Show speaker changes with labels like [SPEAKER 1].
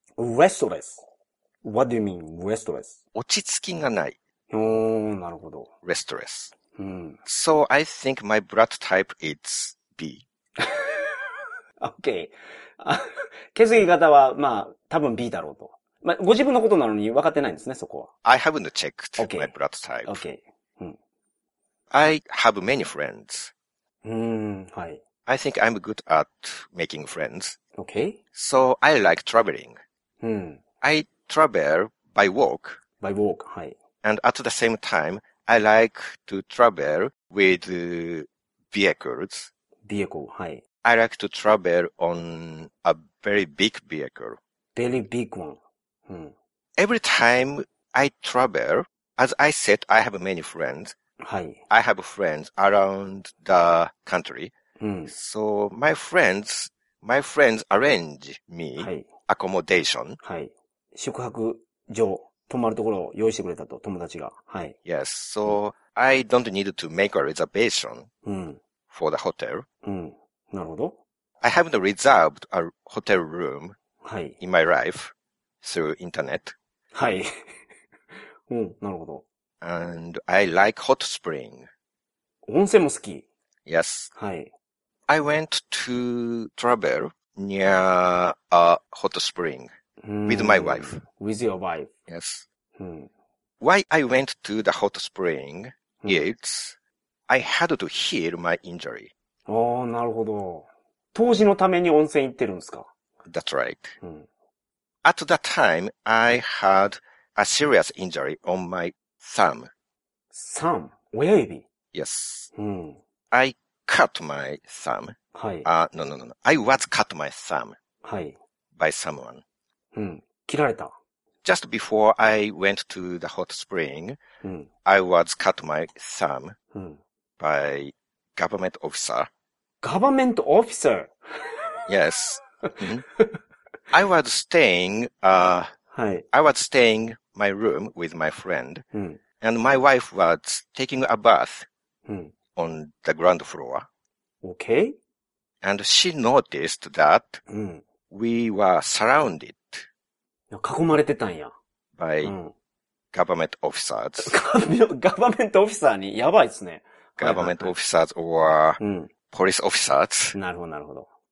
[SPEAKER 1] restless. What do you mean restless?
[SPEAKER 2] 落ち着きがない。
[SPEAKER 1] おー、なるほど。
[SPEAKER 2] restless.
[SPEAKER 1] うん。
[SPEAKER 2] So I think my blood type is B.
[SPEAKER 1] Okay. あ血液型は、まあ、多分 B だろうと。まあ、ご自分のことなのに分かってないんですね、そこ
[SPEAKER 2] I haven't checked
[SPEAKER 1] Okay.
[SPEAKER 2] my blood type.
[SPEAKER 1] は。Okay.
[SPEAKER 2] I have many friends.
[SPEAKER 1] うーん、はい。
[SPEAKER 2] I think I'm good at making friends.
[SPEAKER 1] Okay?
[SPEAKER 2] So I like traveling.
[SPEAKER 1] うん。
[SPEAKER 2] I travel by walk
[SPEAKER 1] by walk, はい。
[SPEAKER 2] and at the same time I like to travel with uh, vehicles.
[SPEAKER 1] vehicle, はい。
[SPEAKER 2] I like to travel on a very big vehicle.
[SPEAKER 1] very big one. うん。
[SPEAKER 2] Every time I travel, as I said, I have many friends.
[SPEAKER 1] はい。
[SPEAKER 2] I have friends around the country.
[SPEAKER 1] うん。
[SPEAKER 2] So my friends, my friends arrange me
[SPEAKER 1] はい。
[SPEAKER 2] accommodation.
[SPEAKER 1] はい。宿泊所、泊まるところを用意してくれたと、友達が。はい。
[SPEAKER 2] Yes. So I don't need to make a reservation
[SPEAKER 1] うん。
[SPEAKER 2] for the hotel.
[SPEAKER 1] うん。なるほど。
[SPEAKER 2] I haven't reserved a hotel room
[SPEAKER 1] はい。
[SPEAKER 2] in my life through internet.
[SPEAKER 1] はい。 うん、なるほど。
[SPEAKER 2] And I like hot spring.
[SPEAKER 1] 温泉も好き。
[SPEAKER 2] Yes.
[SPEAKER 1] はい。
[SPEAKER 2] I went to travel near a hot spring
[SPEAKER 1] うん
[SPEAKER 2] with my wife.
[SPEAKER 1] With your wife.
[SPEAKER 2] Yes.
[SPEAKER 1] うん。
[SPEAKER 2] Why I went to the hot spring
[SPEAKER 1] うん
[SPEAKER 2] It's I had to heal my injury.
[SPEAKER 1] ああ、なるほど。投資のために温泉行ってるんですか。
[SPEAKER 2] That's right.
[SPEAKER 1] うん。
[SPEAKER 2] At that time, I had a serious injury on my thumb.
[SPEAKER 1] 三、親指。
[SPEAKER 2] Yes.
[SPEAKER 1] うん。
[SPEAKER 2] I cut my thumb.
[SPEAKER 1] はい。
[SPEAKER 2] Uh, no, no, no, no. I was cut my thumb
[SPEAKER 1] はい。
[SPEAKER 2] by someone.
[SPEAKER 1] うん。切られた。
[SPEAKER 2] Just before I went to the hot spring,
[SPEAKER 1] うん。
[SPEAKER 2] I was cut my thumb
[SPEAKER 1] うん。
[SPEAKER 2] by government officer.
[SPEAKER 1] ガバメントオフィサー。
[SPEAKER 2] Yes. Mhm. I was staying, uh,
[SPEAKER 1] はい。
[SPEAKER 2] I was staying my room with my friend.
[SPEAKER 1] うん。
[SPEAKER 2] and my wife was taking a bath
[SPEAKER 1] うん。
[SPEAKER 2] on the ground floor,
[SPEAKER 1] OK?
[SPEAKER 2] and she noticed that
[SPEAKER 1] うん。
[SPEAKER 2] we were surrounded
[SPEAKER 1] 囲まれてたんや。
[SPEAKER 2] by
[SPEAKER 1] うん。
[SPEAKER 2] government officers,
[SPEAKER 1] ガバメントオフィサーにやばいですね。
[SPEAKER 2] government officers or
[SPEAKER 1] うん。
[SPEAKER 2] police officers.
[SPEAKER 1] なるほど、なるほど。